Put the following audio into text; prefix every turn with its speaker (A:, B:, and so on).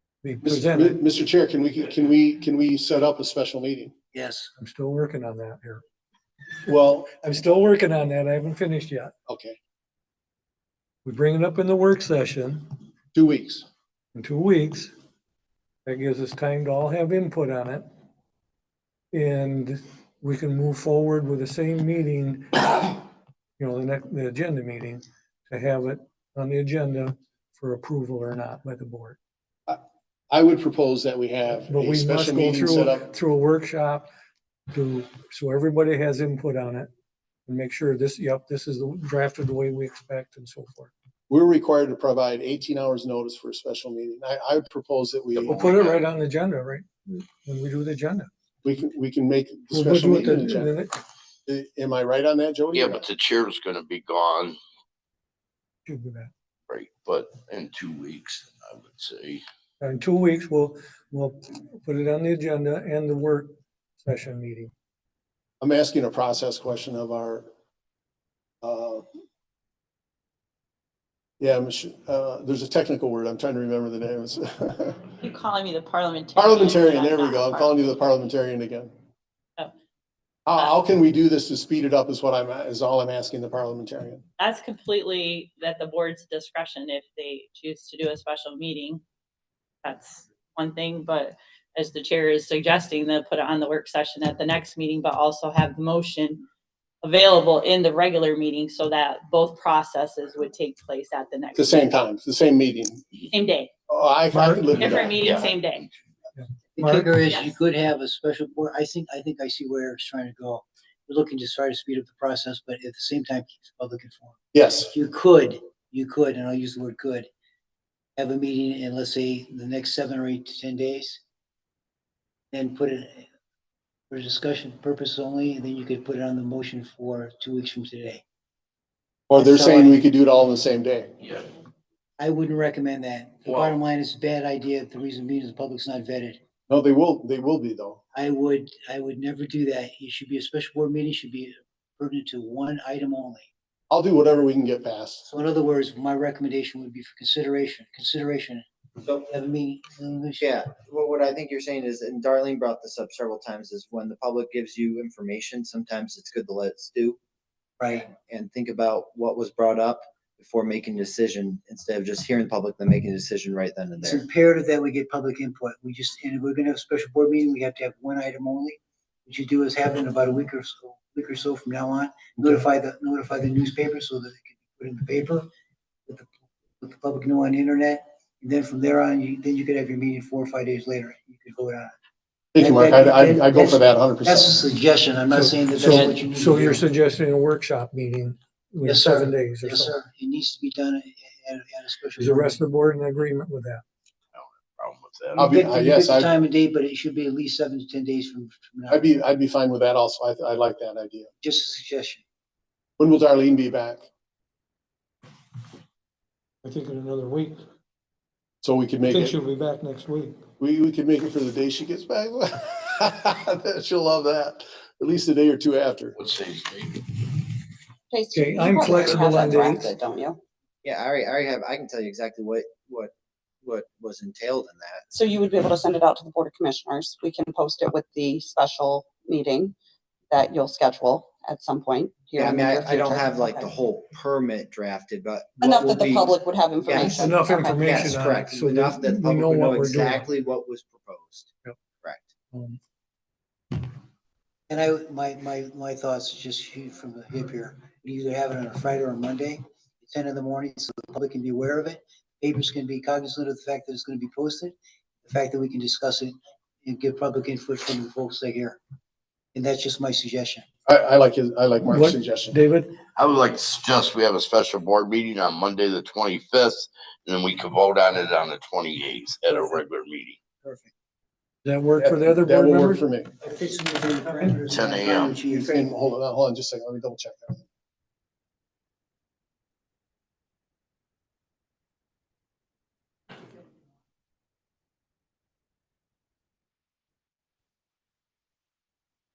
A: be
B: Mr. Mi-
A: presented.
B: Mr. Chair, can we, can we, can we set up a special meeting?
C: Yes,
A: I'm still working on that here.
B: Well,
A: I'm still working on that. I haven't finished yet.
B: okay,
A: We bring it up in the work session
B: two weeks.
A: in two weeks. That gives us time to all have input on it. And we can move forward with the same meeting, you know, the next, the agenda meeting, to have it on the agenda for approval or not by the board.
B: I would propose that we have
A: But
B: a
A: we must
B: special
A: go
B: meeting set
A: through,
B: up.
A: through a workshop to, so everybody has input on it and make sure this, yep, this is the- drafted the way we expect and so forth.
B: We're required to provide eighteen hours notice for a special meeting. I, I would propose that we,
A: We'll put it right on the agenda, right? When we do the agenda.
B: we can, we can make the
A: We'll do
B: special
A: it
B: meeting.
A: the-
B: agenda.
A: the-
B: I- Am I right on that, Jody?
D: Yeah, but the chair's gonna be gone,
A: should be that.
D: right, but in two weeks, I would say.
A: In two weeks, we'll, we'll put it on the agenda and the work session meeting.
B: I'm asking a process question of our, uh, yeah, Mich- uh, there's a technical word. I'm trying to remember the name. It's-
E: You're calling me the parliamentarian.
B: Parliamentarian,
E: but
B: there we
E: not
B: go. I'm calling you the parliamentarian again. How,
E: Oh.
B: how can we do this to speed it up is what I'm, is all I'm asking the parliamentarian.
E: That's completely at the board's discretion if they choose to do a special meeting. That's one thing, but as the chair is suggesting, they'll put it on the work session at the next meeting, but also have the motion available in the regular meeting so that both processes would take place at the
B: At
E: next
B: The same time, it's the same meeting.
E: same day,
B: Oh, I, I could live with
E: different
B: that.
E: meeting,
D: Yeah.
E: same day.
C: the
A: Mark?
C: kicker is you
E: Yes.
C: could have a special board. I think, I think I see where it's trying to go. We're looking to try to speed up the process, but at the same time, keep the public informed.
B: Yes,
C: You could, you could, and I'll use the word could, have a meeting in, let's say, the next seven or eight to ten days. Then put it for discussion purpose only, and then you could put it on the motion for two weeks from today.
B: or they're
C: That's how
B: saying
C: I-
B: we could do it all in the same day.
D: Yeah.
C: I wouldn't recommend that. The
D: Well-
C: bottom line is a bad idea. The reason being is the public's not vetted.
B: No, they will, they will be though.
C: I would, I would never do that. It should be a special board meeting, should be pertinent to one item only.
B: I'll do whatever we can get past.
C: So in other words, my recommendation would be for consideration, consideration.
F: So-
C: Have a meeting. have a-
F: Yeah, what, what I think you're saying is, and Darlene brought this up several times, is when the public gives you information, sometimes it's good to let it stew
C: Right.
F: and think about what was brought up before making a decision, instead of just hearing the public, then making a decision right then and
C: It's
F: there.
C: imperative that we get public input. We just, and if we're gonna have a special board meeting, we have to have one item only. What you do is have it in about a week or so, week or so from now on, notify the, notify the newspaper so that it can be put in the paper. Let the, let the public know on the internet. And then from there on, you, then you could have your meeting four or five days later. You could vote on it.
B: Thank you, Mark. I, I, I go for that hundred
C: That's a
B: percent.
C: suggestion. I'm not
A: So-
C: saying that that's
A: so-
C: what you need to do.
A: So you're suggesting a workshop meeting with
C: Yes, sir.
A: seven days or
C: Yes,
A: so.
C: sir. It needs to be done at, at at a special.
A: Is the
C: board
A: rest of the board in agreement with that?
D: Problem with that.
B: I'll
C: meeting.
B: be-
C: You pick-
B: uh,
C: you
B: yes,
C: pick the
B: I-
C: Time and date, but it should be at least seven to ten days from from now.
B: I'd be, I'd be fine with that also. I, I like that idea.
C: Just a suggestion.
B: When will Darlene be back?
A: I think in another week.
B: So we could
A: I
B: make
A: think
B: it,
A: she'll be back next week.
B: we, we could make it for the day she gets back. She'll love that. At least a day or two after.
D: What's his name?
G: Jason,
A: Okay,
G: you
A: I'm
G: probably
A: flexible
G: have that
A: on dates.
G: drafted, Don't you?
F: Yeah, I already, I already have, I can tell you exactly what, what, what was entailed in that.
G: So you would be able to send it out to the Board of Commissioners. We can post it with the special meeting that you'll schedule at some point. here
F: Yeah, I
G: in the
F: mean, I,
G: near
F: I don't
G: future.
F: have like the
G: Okay.
F: whole permit drafted, but. what
G: Enough
F: will
G: that the
F: be-
G: public would have information.
A: Enough
G: Okay.
A: information
F: Yes,
A: on it
F: correct.
A: so
F: Enough that
A: we
F: the public
A: know
F: would
A: what
F: know
A: we're doing.
F: exactly what was proposed.
A: Yep.
F: Correct.
A: Um,
C: And I, my, my, my thoughts just shoot from the hip here. You Either have it on a Friday or a Monday, ten in the morning, so the public can be aware of it. Papers can be cognizant of the fact that it's gonna be posted, the fact that we can discuss it and give public input from the folks that hear. And that's just my suggestion.
B: I, I like his, I like Mark's
A: What-
B: suggestion.
A: David,
D: I would like to suggest we have a special board meeting on Monday, the twenty-fifth, and then we can vote on it on the twenty-eighth at a regular meeting.
C: Perfect.
A: does that work for the other
B: That
A: board
B: will
A: members?
B: work for me.
C: If it's within the parameters of
D: 10
C: the
D: a.m.
C: time you
B: And
C: think-
B: hold on, hold on just a second. Let me double check. that.